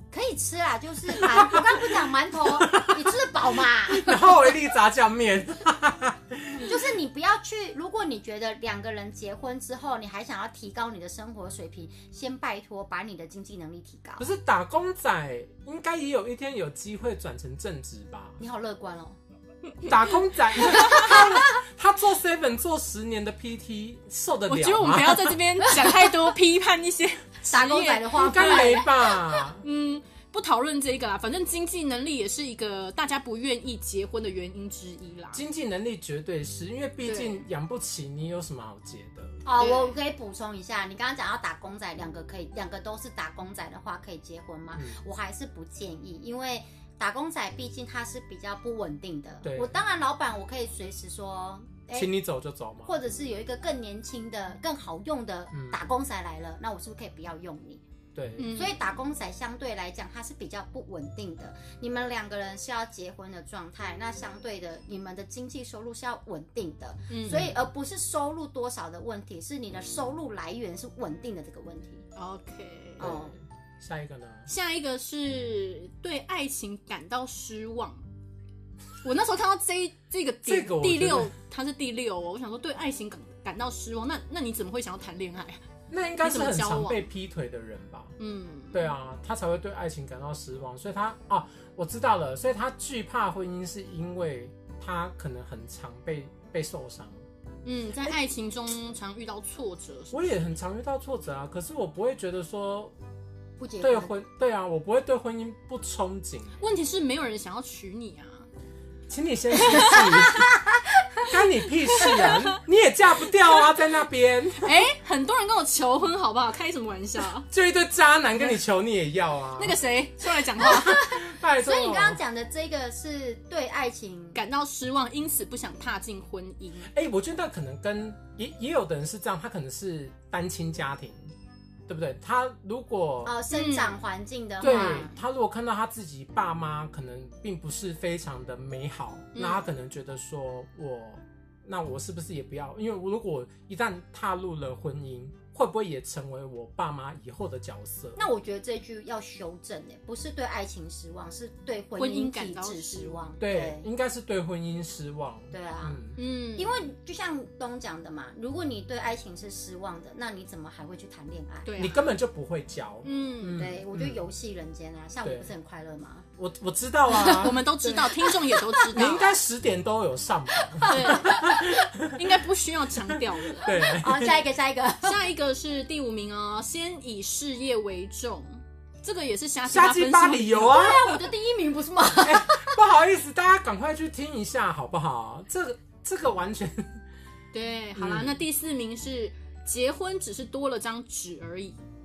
可以吃啊，就是馒，我刚不是讲馒头，你吃得 饱嘛？然后一粒炸酱啊面， 就是你不要去，如果你觉得两个人结婚之后，你还想要提高你的生活水平，先拜托把你的经济能力提高不。是打工仔，应该也有一天有机会转成正职吧？你好乐观哦。嗯打 工仔，他他做 seven 做十年的 PT 受得了我吗？觉得我们不要在这边讲太 多批判一些打工仔啊的话，应该没 吧？嗯，不讨论这个啦，反正经济能力也是一个大家不愿意结婚的原因之一啦。经济能力绝对是因为毕竟养不起，你有什么好结的？哦，对我可以补充一下，你刚刚讲到打工仔，两个可以，两个都是打工仔的话，可以结婚吗？嗯我还是不建议，因为打工仔毕竟他是比较不稳定的。对我当然老板我可以随时说，哎、请你走就走嘛。或者是有一个更年轻的、更好用的嗯打工仔来了，那我是不是可以不要用你？对，嗯，所以打工仔相对来讲，他是比较不稳定的。你们两个人是要结婚的状态，那相对的，你们的经济收入是要稳定的。嗯所以而不是收入多少的问题，是你的收入来源是稳定的这个问题。 OK，对哦下一个呢？下一个是对爱情感到失望。我那时候看到这一这个第这个我第觉得六，它是第六哦，我想说对爱情感感到失望，那那你怎么会想要谈恋爱？那应该是很你怎么交常往被劈腿的人吧？嗯，对啊，他才会对爱情感到失望，所以他啊，我知道了，所以他惧怕婚姻是因为他可能很常被被受伤。嗯，在爱情中常遇到挫折，我也很常遇到挫折啊，可是我不会觉得说不结对婚，婚，对啊，我不会对婚姻不憧憬。问题是没有人想要娶你啊。请你先休息，干你屁事啊！你也嫁不掉啊，在那边哎、很多人跟我求婚，好不好？开什么玩笑？就一堆渣男跟你求，你也要啊？那个谁出来讲话，拜托，所以你刚刚讲的这个是对爱情感到失望，因此不想踏进婚姻。哎、我觉得可能跟也也有的人是这样，他可能是单亲家庭，对不对？他如果、哦生长环境的对话，他如果看到他自己爸妈可能并不是非常的美好，嗯那他可能觉得说我那我是不是也不要？因为我如果一旦踏入了婚姻，会不会也成为我爸妈以后的角色？那我觉得这句要修正哎，不是对爱情失望，是对婚婚姻姻感体到制失失望。对，应该是对婚姻失望。对啊，嗯，嗯，因为就像东讲的嘛，如果你对爱情是失望的，那你怎么还会去谈恋爱？对、你啊，根本就不会教。嗯，嗯对，我就嗯游戏人间啊，像我对不是很快乐吗？我我知道 啊，我们都知道，听众也都知你应道， 该十点都有上吧？对，应该不需要强调了。对。好，哦下一个，下一个， 下一个是第五名哦，先以事业为重，这个也是瞎瞎鸡分巴析理由啊！那我的第一名不是吗？ 不好意思，大家赶快去听一下好不好？这个这个完全对，好啦，嗯那第四名是结婚只是多了张纸而已，